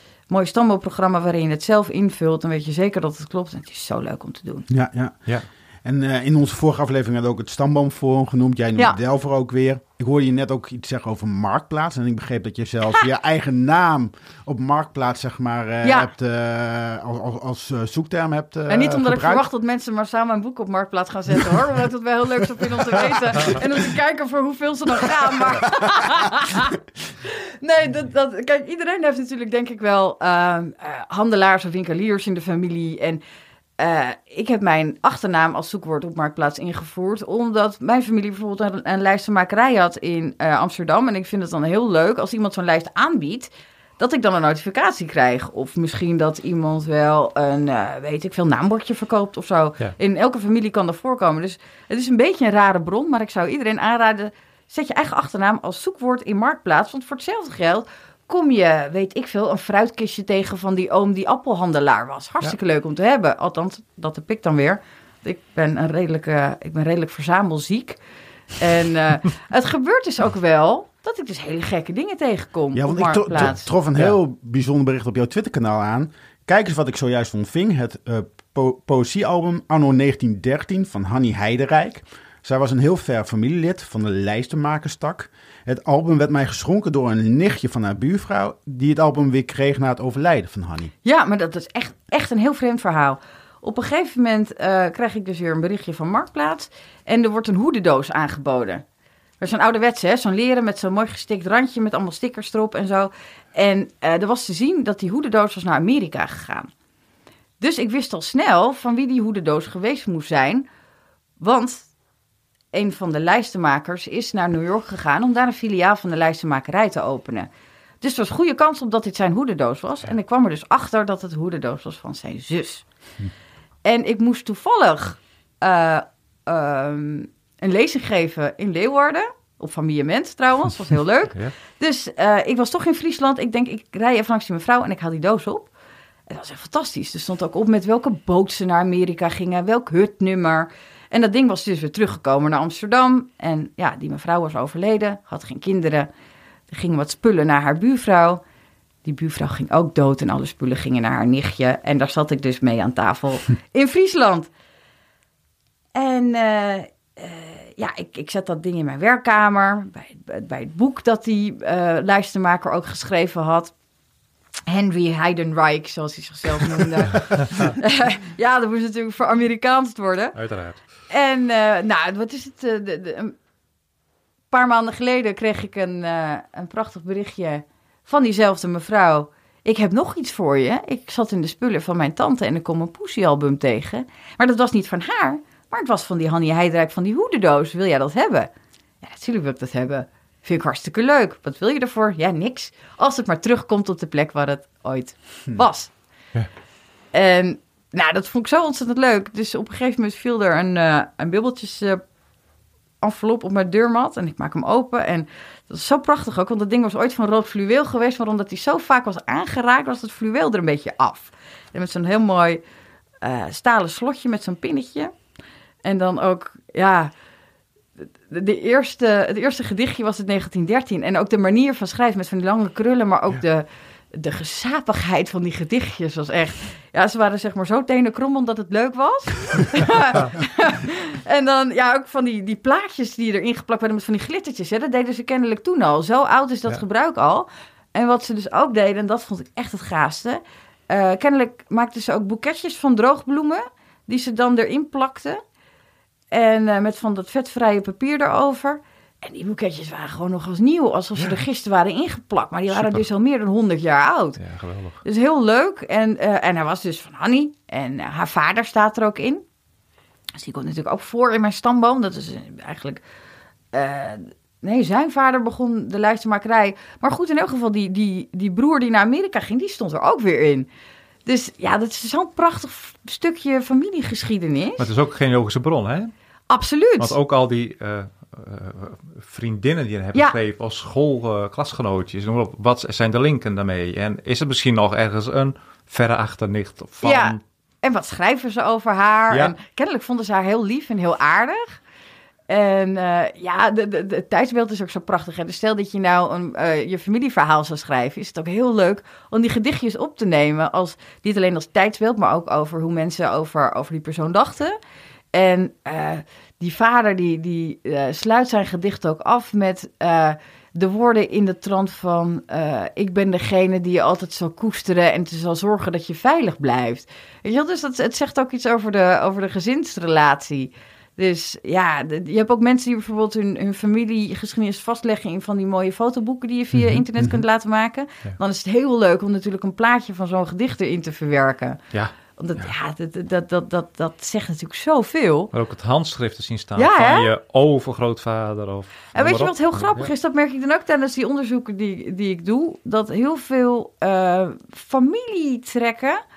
mooi stamboomprogramma waarin je het zelf invult. Dan weet je zeker dat het klopt. En het is zo leuk om te doen. Ja, ja. ja. En uh, in onze vorige aflevering hadden we ook het stamboomforum genoemd. Jij noemde ja. Delver ook weer. Ik hoorde je net ook iets zeggen over Marktplaats. En ik begreep dat je zelfs je eigen naam op Marktplaats, zeg maar, uh, ja. hebt, uh, als, als, als zoekterm hebt En niet omdat ik verwacht dat mensen maar samen een boek op Marktplaats gaan zetten, hoor. Omdat het wel heel leuk zou vinden om te weten. en om te kijken voor hoeveel ze dan gaan. Maar nee, dat, dat, kijk, iedereen heeft natuurlijk denk ik wel ehm, handelaars of winkeliers in de familie. En uh, ik heb mijn achternaam als zoekwoord op Marktplaats ingevoerd, omdat mijn familie bijvoorbeeld een, een lijstenmakerij had in uh, Amsterdam. En ik vind het dan heel leuk als iemand zo'n lijst aanbiedt, dat ik dan een notificatie krijg. Of misschien dat iemand wel een, uh, weet ik veel, naambordje verkoopt of zo. Ja. In elke familie kan dat voorkomen. Dus het is een beetje een rare bron, maar ik zou iedereen aanraden, zet je eigen achternaam als zoekwoord in Marktplaats. Want voor hetzelfde geld kom je, weet ik veel, een fruitkistje tegen van die oom die appelhandelaar was. Hartstikke leuk om te hebben. Althans, dat heb ik dan weer. Ik ben, een redelijke, ik ben redelijk verzamelziek. En uh, het gebeurt dus ook wel dat ik dus hele gekke dingen tegenkom. Ja, want ik trof een heel bijzonder bericht op jouw Twitterkanaal aan. Kijk eens wat ik zojuist ontving. Het uh, po poëziealbum Anno 1913 van Hanny Heiderijk. Zij was een heel ver familielid van de lijstenmakerstak. Het album werd mij geschonken door een nichtje van haar buurvrouw, die het album weer kreeg na het overlijden van Hanny. Ja, maar dat is echt, echt een heel vreemd verhaal. Op een gegeven moment uh, krijg ik dus weer een berichtje van Marktplaats en er wordt een hoedendoos aangeboden. Dat is zo'n ouderwetse, zo'n leren met zo'n mooi gestikt randje met allemaal stickers erop en zo. En uh, er was te zien dat die hoedendoos was naar Amerika gegaan. Dus ik wist al snel van wie die hoedendoos geweest moest zijn. Want een van de lijstenmakers is naar New York gegaan om daar een filiaal van de lijstenmakerij te openen. Dus er was goede kans op dat dit zijn hoedendoos was. En ik kwam er dus achter dat het hoedendoos was van zijn zus. Hm. En ik moest toevallig uh, um, een lezing geven in Leeuwarden. Op familiement trouwens, was heel leuk. Dus uh, ik was toch in Friesland. Ik denk, ik rij even langs die mevrouw en ik haal die doos op. En dat was echt fantastisch. Er stond ook op met welke boot ze naar Amerika gingen, welk hutnummer. En dat ding was dus weer teruggekomen naar Amsterdam. En ja, die mevrouw was overleden, had geen kinderen. Er gingen wat spullen naar haar buurvrouw. Die buurvrouw ging ook dood en alle spullen gingen naar haar nichtje. En daar zat ik dus mee aan tafel in Friesland. En uh, uh, ja, ik, ik zet dat ding in mijn werkkamer. Bij, bij het boek dat die uh, lijstenmaker ook geschreven had. Henry Heidenreich, zoals hij zichzelf noemde. ja, dat moest natuurlijk voor Amerikaans worden. Uiteraard. En uh, nou, wat is het? De, de, een paar maanden geleden kreeg ik een, uh, een prachtig berichtje van diezelfde mevrouw. ik heb nog iets voor je. Ik zat in de spullen van mijn tante en ik kom een poesiealbum tegen. Maar dat was niet van haar, maar het was van die Hannie Heidrijk van die hoedendoos. Wil jij dat hebben? Ja, natuurlijk wil ik dat hebben. Vind ik hartstikke leuk. Wat wil je ervoor? Ja, niks. Als het maar terugkomt op de plek waar het ooit hm. was. Ja. En nou, dat vond ik zo ontzettend leuk. Dus op een gegeven moment viel er een, uh, een bibbeltjes uh, envelop op mijn deurmat. En ik maak hem open. En dat is zo prachtig ook, want dat ding was ooit van rood fluweel geweest. Maar omdat hij zo vaak was aangeraakt, was het fluweel er een beetje af. En met zo'n heel mooi uh, stalen slotje met zo'n pinnetje. En dan ook, ja, de, eerste, het eerste gedichtje was het 1913. En ook de manier van schrijven met van die lange krullen, maar ook de, de gezapigheid van die gedichtjes was echt... Ja, ze waren zeg maar zo tenen krom omdat het leuk was. en dan, ja, ook van die, die plaatjes die erin geplakt werden met van die glittertjes. Hè, dat deden ze kennelijk toen al. Zo oud is dat gebruik al. En wat ze dus ook deden, en dat vond ik echt het gaafste... Uh, kennelijk maakten ze ook boeketjes van droogbloemen... die ze dan erin plakten. En uh, met van dat vetvrije papier erover. En die boeketjes waren gewoon nog als nieuw, alsof ze er gisteren waren ingeplakt. Maar die waren dus al meer dan 100 jaar oud. Ja, geweldig. Dus heel leuk. En, uh, en hij was dus van Hanny. En uh, haar vader staat er ook in. Dus die komt natuurlijk ook voor in mijn stamboom. Dat is eigenlijk... nee, zijn vader begon de lijstenmakerij. Maar goed, in elk geval, die, die, die broer die naar Amerika ging, die stond er ook weer in. Dus ja, dat is zo'n prachtig stukje familiegeschiedenis. Maar het is ook geen logische bron, hè? Absoluut. Want ook al die vriendinnen die je hebt ja. geschreven als schoolklasgenootjes, uh, wat zijn de linken daarmee? En is het misschien nog ergens een verre achternicht van... Ja, en wat schrijven ze over haar? Ja. En kennelijk vonden ze haar heel lief en heel aardig. En uh, ja, het tijdsbeeld is ook zo prachtig. En stel dat je nou een, uh, je familieverhaal zou schrijven, is het ook heel leuk om die gedichtjes op te nemen. Als, niet alleen als tijdsbeeld, maar ook over hoe mensen over, over die persoon dachten. En uh, die vader die, die sluit zijn gedicht ook af met de woorden in de trant van... ik ben degene die je altijd zal koesteren en te zal zorgen dat je veilig blijft. Weet je wel? Dus dat, het zegt ook iets over de, over de gezinsrelatie. Dus ja, je hebt ook mensen die bijvoorbeeld hun, hun familiegeschiedenis vastleggen in van die mooie fotoboeken die je via mhm, internet kunt mhm. laten maken. Dan is het heel leuk om natuurlijk een plaatje van zo'n gedicht erin te verwerken. Ja. Omdat ja, dat, dat, dat, dat, dat zegt natuurlijk zoveel. Maar ook het handschrift te zien staan van je overgrootvader. Of en weet je wat heel grappig is? Dat merk ik dan ook tijdens die onderzoeken die, die ik doe. Dat heel veel uh, familietrekken